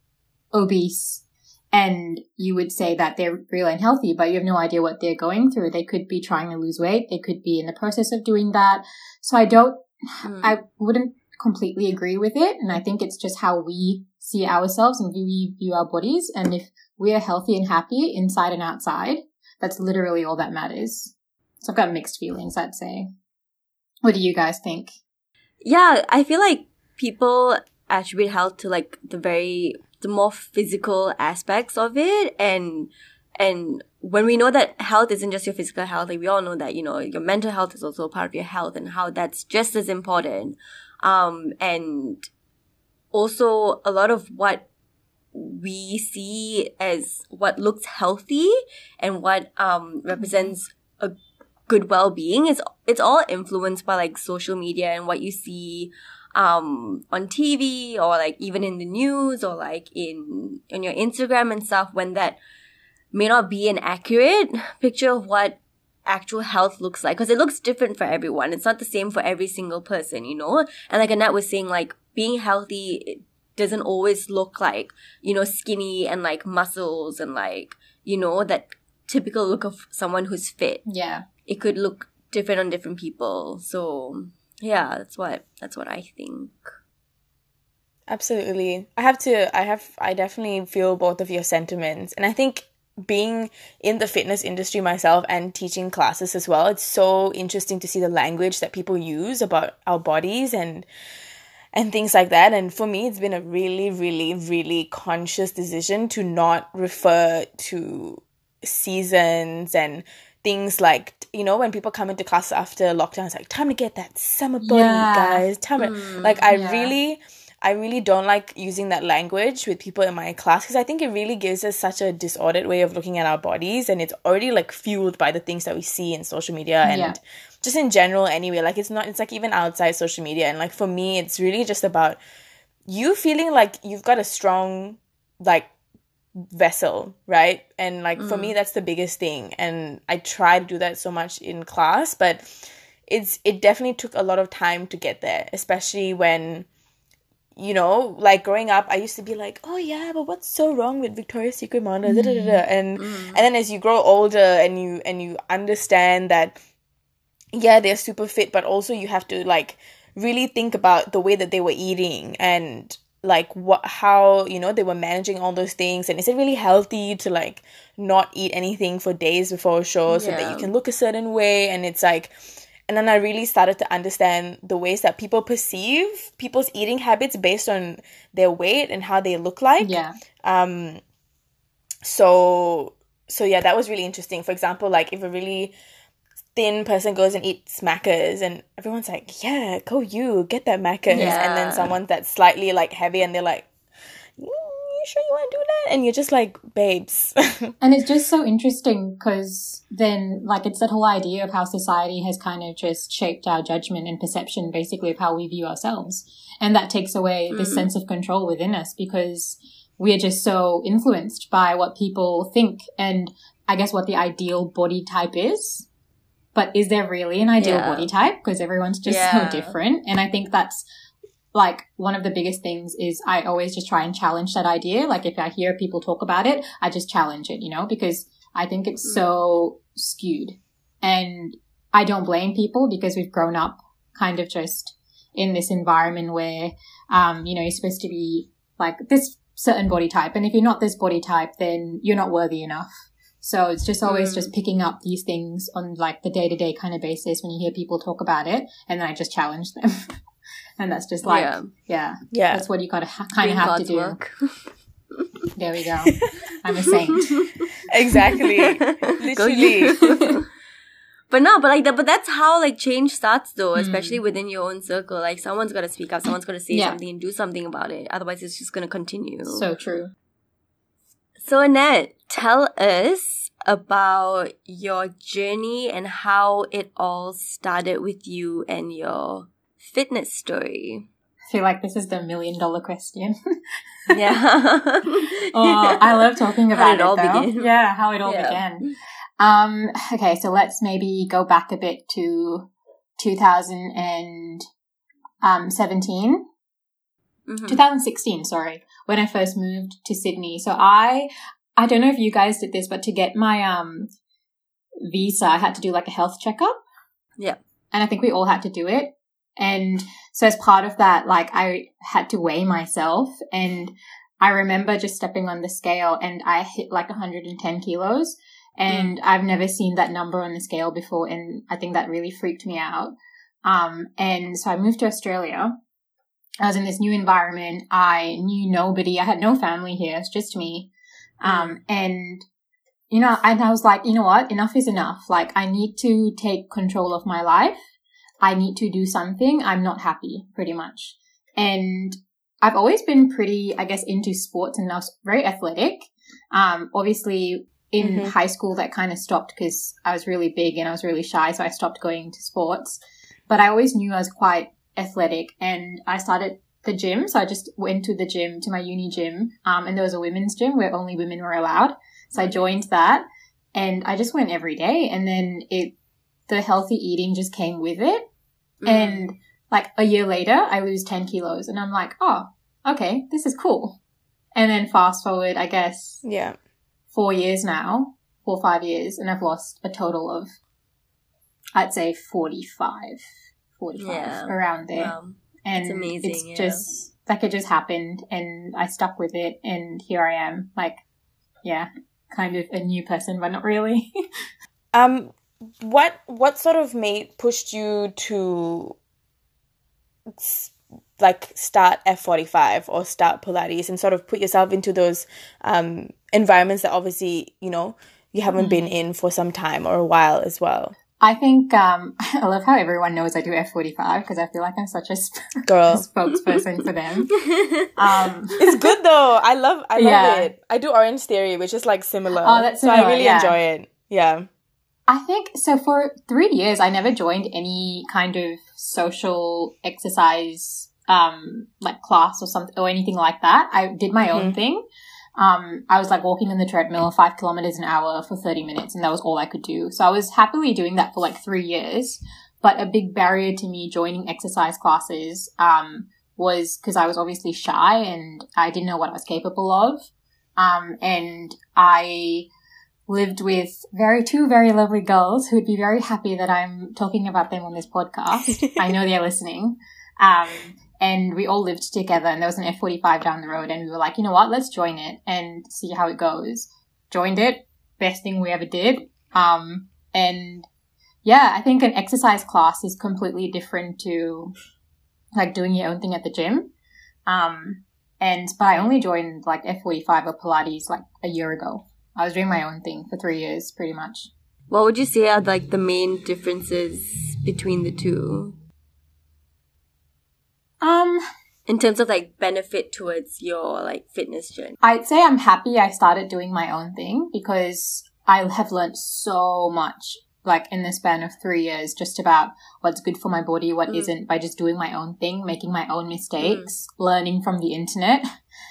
obese and you would say that they're real and healthy, but you have no idea what they're going through. They could be trying to lose weight. They could be in the process of doing that. So I don't, Mm. I wouldn't completely agree with it. And I think it's just how we see ourselves and we view our bodies. And if we are healthy and happy inside and outside, that's literally all that matters. So I've got mixed feelings, I'd say. What do you guys think? yeah, I feel like people attribute health to like the very the more physical aspects of it and and when we know that health isn't just your physical health, like we all know that, you know, your mental health is also part of your health and how that's just as important. Um and also a lot of what we see as what looks healthy and what um represents a good well-being is it's all influenced by like social media and what you see um on TV or like even in the news or like in on your Instagram and stuff when that may not be an accurate picture of what actual health looks like because it looks different for everyone. It's not the same for every single person, you know? And like Annette was saying, like being healthy it doesn't always look like, you know, skinny and like muscles and like, you know, that typical look of someone who's fit. Yeah. It could look different on different people. So yeah, that's what that's what I think. Absolutely. I have to I have I definitely feel both of your sentiments. And I think being in the fitness industry myself and teaching classes as well, it's so interesting to see the language that people use about our bodies and and things like that. And for me, it's been a really, really, really conscious decision to not refer to seasons and things like you know when people come into class after lockdown it's like time to get that summer body Yeah. guys time to, mm, like i yeah. really i really don't like using that language with people in my class because i think it really gives us such a disordered way of looking at our bodies and it's already like fueled by the things that we see in social media and Yeah. just in general anyway like it's not it's like even outside social media and like for me it's really just about you feeling like you've got a strong like vessel right? And like for me mm. that's the biggest thing. And i try to do that so much in class but it's it definitely took a lot of time to get there especially when you know, like growing up, I used to be like, oh yeah, but what's so wrong with Victoria's Secret models? Da, da, da, da. And mm. Mm. and then as you grow older and you and you understand that, yeah, they're super fit, but also you have to like really think about the way that they were eating and like what how you know they were managing all those things and is it really healthy to like not eat anything for days before a show so that you can look a certain way? And it's like and then I really started to understand the ways that people perceive people's eating habits based on their weight and how they look like. Yeah. um so so yeah that was really interesting. For example like if a really thin person goes and eats Maccas and everyone's like yeah go you get that Maccas and then someone that's slightly like heavy and they're like "Mm, you sure you want to do that and you're just like babes And it's just so interesting because then, like, it's that whole idea of how society has kind of just shaped our judgment and perception, basically, of how we view ourselves. And that takes away this Mm. sense of control within us because we're just so influenced by what people think and I guess what the ideal body type is. But is there really an ideal Yeah. body type? Because everyone's just Yeah. so different. And I think that's like one of the biggest things is I always just try and challenge that idea. Like if I hear people talk about it, I just challenge it, you know, because I think it's Mm. so skewed. And I don't blame people because we've grown up kind of just in this environment where, um, you know, you're supposed to be like this certain body type. And if you're not this body type, then you're not worthy enough. So it's just always Mm. just picking up these things on like the day to day kind of basis when you hear people talk about it. And then I just challenge them. and that's just like, Yeah. yeah, yeah that's what you gotta ha- kind of have to do. work. There we go. I'm a saint. exactly Go Literally. you. but no, but like that, but that's how like change starts though, Mm. especially within your own circle. Like someone's got to speak up, someone's got to say Yeah. something and do something about it. Otherwise, it's just gonna continue. So true. So Annette, tell us about your journey and how it all started with you and your fitness story. I feel like this is the million dollar question. Yeah. oh, I love talking about did it all though. begin? Yeah, how it all Yeah. began. Um, okay, so let's maybe go back a bit to 2017, Mhm. 2016, sorry, when I first moved to Sydney. So I, I don't know if you guys did this, but to get my, um, visa, I had to do like a health checkup. Yeah. And I think we all had to do it. And so as part of that, like I had to weigh myself and I remember just stepping on the scale and I hit like 110 kilos and I've never seen that number on the scale before. And I think that really freaked me out. Um, and so I moved to Australia. I was in this new environment. I knew nobody. I had no family here. It's just me. Um, and you know, and I was like, you know what? Enough is enough. Like, I need to take control of my life. I need to do something. I'm not happy, pretty much. And I've always been pretty, I guess, into sports and I was very athletic. Um, obviously in Mhm. high school that kind of stopped because I was really big and I was really shy. So I stopped going to sports, but I always knew I was quite athletic and I started the gym. So I just went to the gym, to my uni gym. Um, and there was a women's gym where only women were allowed. So I joined that and I just went every day. And then it, the healthy eating just came with it. Mhm. And like a year later, I lose 10 kilos and I'm like, oh, okay, this is cool. And then fast forward, I guess, yeah four years now, four, or five years, and I've lost a total of, I'd say 45, 45, Yeah. around there. Wow. And It's amazing, It's yeah. just like it just happened and I stuck with it and here I am. Like, yeah, kind of a new person, but not really. Um, what what sort of made pushed you to like start F forty five or start Pilates and sort of put yourself into those um environments that obviously you know you haven't been in for some time or a while as well, I think um, I love how everyone knows I do F45 because I feel like I'm such a, sp- girl. spokesperson for them. Um, It's good though. I love I love Yeah. it. I do Orange Theory, which is like similar. Oh, that's so I really yeah. enjoy it. Yeah. I think so. For three years, I never joined any kind of social exercise, um, like class or something or anything like that. I did my own thing. Um, I was like walking on the treadmill five kilometers an hour for 30 minutes and that was all I could do. So I was happily doing that for like three years. But a big barrier to me joining exercise classes, um, was because I was obviously shy and I didn't know what I was capable of. Um, and I lived with very two very lovely girls who would be very happy that I'm talking about them on this podcast. I know they're listening. Um, and we all lived together and there was an F45 down the road and we were like, you know what, let's join it and see how it goes. Joined it. Best thing we ever did. Um, and yeah, I think an exercise class is completely different to like doing your own thing at the gym. Um, and but I only joined like F45 or Pilates like a year ago. I was doing my own thing for three years, pretty much. What would you say are like the main differences between the two? Um, in terms of like benefit towards your like fitness journey? I'd say I'm happy I started doing my own thing because I have learned so much like in the span of three years just about what's good for my body, what Mm. not by just doing my own thing, making my own mistakes, learning from the internet.